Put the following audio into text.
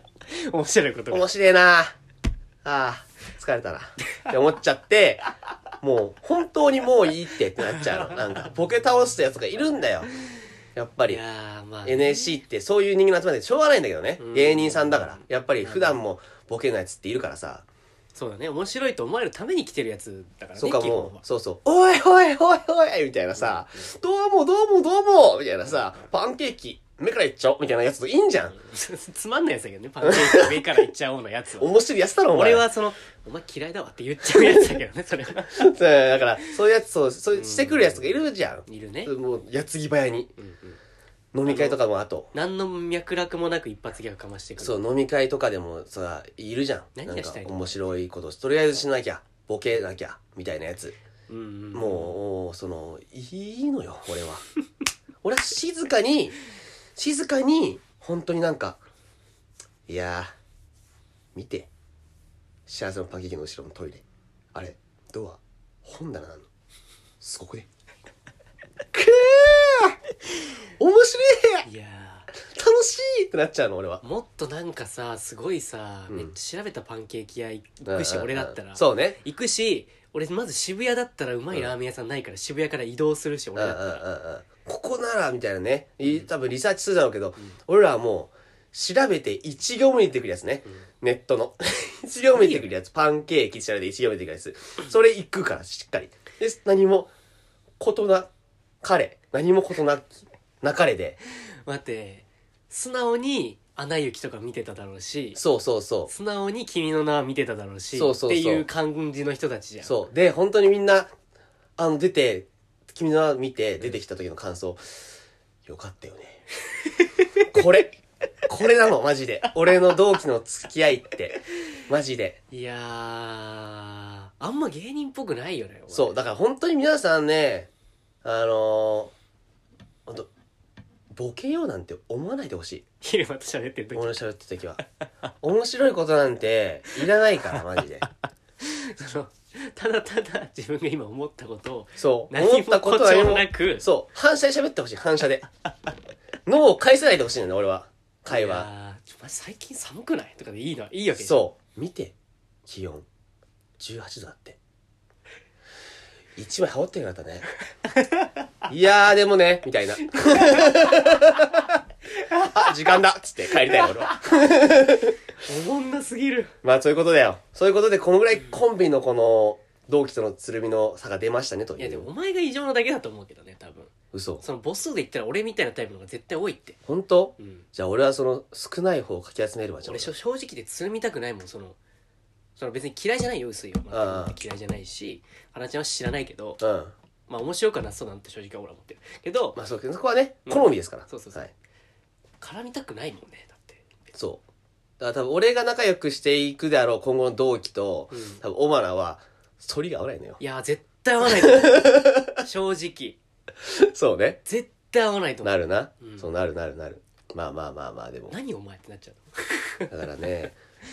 面白 いことが面白いなああ疲れたなって思っちゃってもう本当にもういいってってなっちゃうのなんかボケ倒すやつがいるんだよやっぱいりやーまあね NSC ってそういう人間の集まりでしょうがないんだけどねうん芸人さんだからやっぱり普段もボケのやつっているからさそうだね面白いと思えるために来てるやつだからねそうか基本もうは そうそう「おいおいおいおい」みたいなさ「どうもどうもどうも」みたいなさ「パンケーキ目からいっちゃおう」みたいなやつといいんじゃんつまんないやつだけどねパンケーキ上からいっちゃおうのやつは面白いやつだろお前俺はその「お前嫌いだわ」って言っちゃうやつだけどねそれは そうだからそういうやつそうそうしてくるやつとかいるじゃんいるね、もう矢継ぎ早にうんうん、飲み会とかもあと何の脈絡もなく一発ギャグかましてくるそう飲み会とかでもさいるじゃん何ながんかしたいの面白いこととりあえずしなきゃボケなきゃみたいなやつ、うんうん、もうもうそのいいのよ俺は 俺は静かに静かに本当になんかいやー見て幸せのパンケーキの後ろのトイレあれドア本棚なのすごくねくー面白いいや楽しいってなっちゃうの俺はーもっとなんかさすごいさ、うんめっちゃ調べたパンケーキ屋行くし、俺だったらそうね行くし俺まず渋谷だったらうまいラーメン屋さんないから渋谷から移動するしうん俺うんうだんったらうんここならみたいなねい多分リサーチするだろうけど、俺らはもう調べて1行目に出てくるやつね、ネットの 1行目に出てくるやつパンケーキ調べて1行目に出てくるやつそれ行くからしっかりで何も事な彼何も事なきなかれで待って素直に「アナ雪」とか見てただろうしそうそうそう素直に「君の名は見てただろうしそうそうそうっていう感じの人たちじゃんそう。で、本当にみんな、あの、出て、君の名を見て、出てきた時の感想、よかったよね。 これ、これなの、マジで。俺の同期の付き合いって、マジで。いやーあんま芸人っぽくないよねお前そう。だから本当に皆さんね、あのー、本当ボケようなんて思わないでほしい。昼間と喋ってる時俺の喋ってる時は。面白いことなんて、いらないから、マジで。 そのただただ自分が今思ったことをそう。何思もったこと誇は張もなくそう。反射で喋ってほしい、反射で。脳を返さないでほしいんだよね、俺は。会い話。やーちょマジ最近寒くないとかでいいのいいわけうそう。見て、気温。18度だって。一枚羽織ってるかったね。 いやー、でもね、みたいな。あ、時間だっつって帰りたい、俺は。おもんなすぎるまあ、そういうことだよ。そういうことで、このぐらいコンビのこの、同期とのつるみの差が出ましたね、という。いやでもお前が異常なだけだと思うけどね多分嘘。その母数で言ったら俺みたいなタイプの方が絶対多いって本当うんじゃあ、俺はその、少ない方をかき集めるわ、じゃあ俺しょ正直でつるみたくないもんそのその別に嫌いじゃないよ薄いよ、ああ全く嫌いじゃないし花ちゃんは知らないけどうん。まあ面白くはなそうなんて正直俺は思ってるけど、まあそうですねそこはね、うん好みですから。そうそうそうはい。絡みたくないもんねだってそう。だから多分俺が仲良くしていくであろう今後の同期と、うん多分オマナは、反りが合わない のよ。いや絶対合わないと思 う正直そうね。絶対合わないと思なうるな。うんそうなるなるなる。まあまあまあまあ、でも。何お前ってなっちゃうだからね、